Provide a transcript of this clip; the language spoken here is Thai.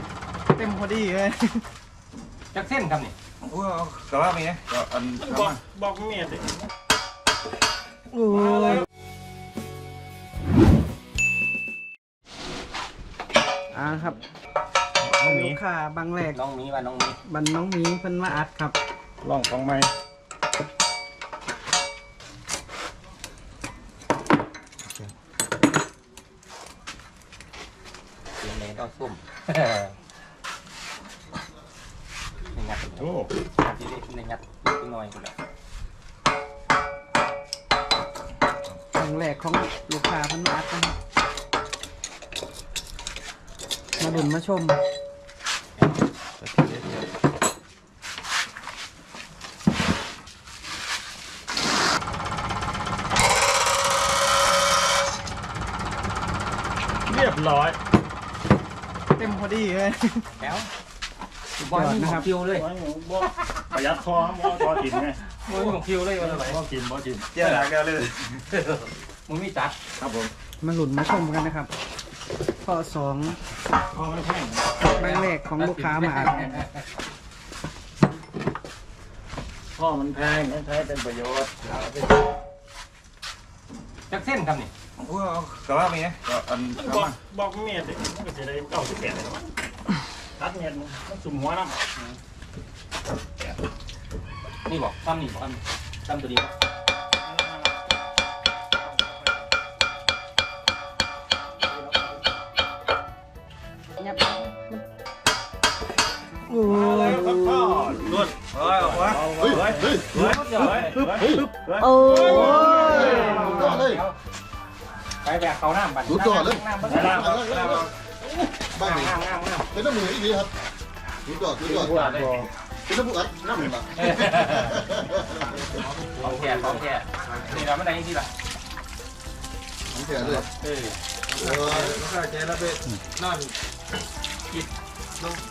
เต็มพอดีเลยจักเส้นครับนี่โอ้เอากระว่ามีนะก็อันบอกบอกเมียสิอ่าครับน้องหมีลูกค้าบางแรกน้องมีว่าน้องมีบันน้องหมีเพิ่นมาอัดครับลองของไหม เสียงแดงต้องซุ่มในงัดโอ้ที่ในงัดนิดหน่อยกูแหละครั้งแรกของลูกค้าเพิ่นมาอัดนะครับมาดุนมาชม เรียบร้อยเต็มพอดีเลยแล้วบอยมีหมกคิวเลยบอกประหยัดคอบ่คอกินไงบอยมีหมกคิวเลยวันละไหนบ่กินบ่กินเจ้าหลักกันเลยมึงมีจัดครับผมมาหลุนมาชมกันนะครับข้อสองคอมันแห้งบางแรกของลูกค้ามาอัดคอมันแพงมันใช้เป็นประโยชน์จักเส้นครับนี่ โอ้เอากระว่ามีนะก็อันบอกบอกเมียสิมันก็จะได้เก้าสิบแปดเลยตัดเมียมันมันสุ่มหัวน้ำนี่บอกตั้มนี่บอกตั้มตั้มตัวนี้บอกโอ้มาเลยครับพ่อรวดเฮ้ยเอาวะเฮ้ยเฮ้ยเฮ้ยเฮ้ยเฮ้ยเฮ้ยโอ้ยยอดเลย ไปแบบเขาน้ำบัตรสุดยอดเลยน้ำบัตรไปแล้วบ้านนี้น้ำน้ำน้ำเป็นน้ำมืออีกทีครับสุดยอดสุดยอดปวดคอเป็นน้ำมืออัดน้ำมือแบบของแก่ของแก่นี่เราไม่ได้ยังที่ละของแข็งเลยเออเออข้าใจแล้วไปนอน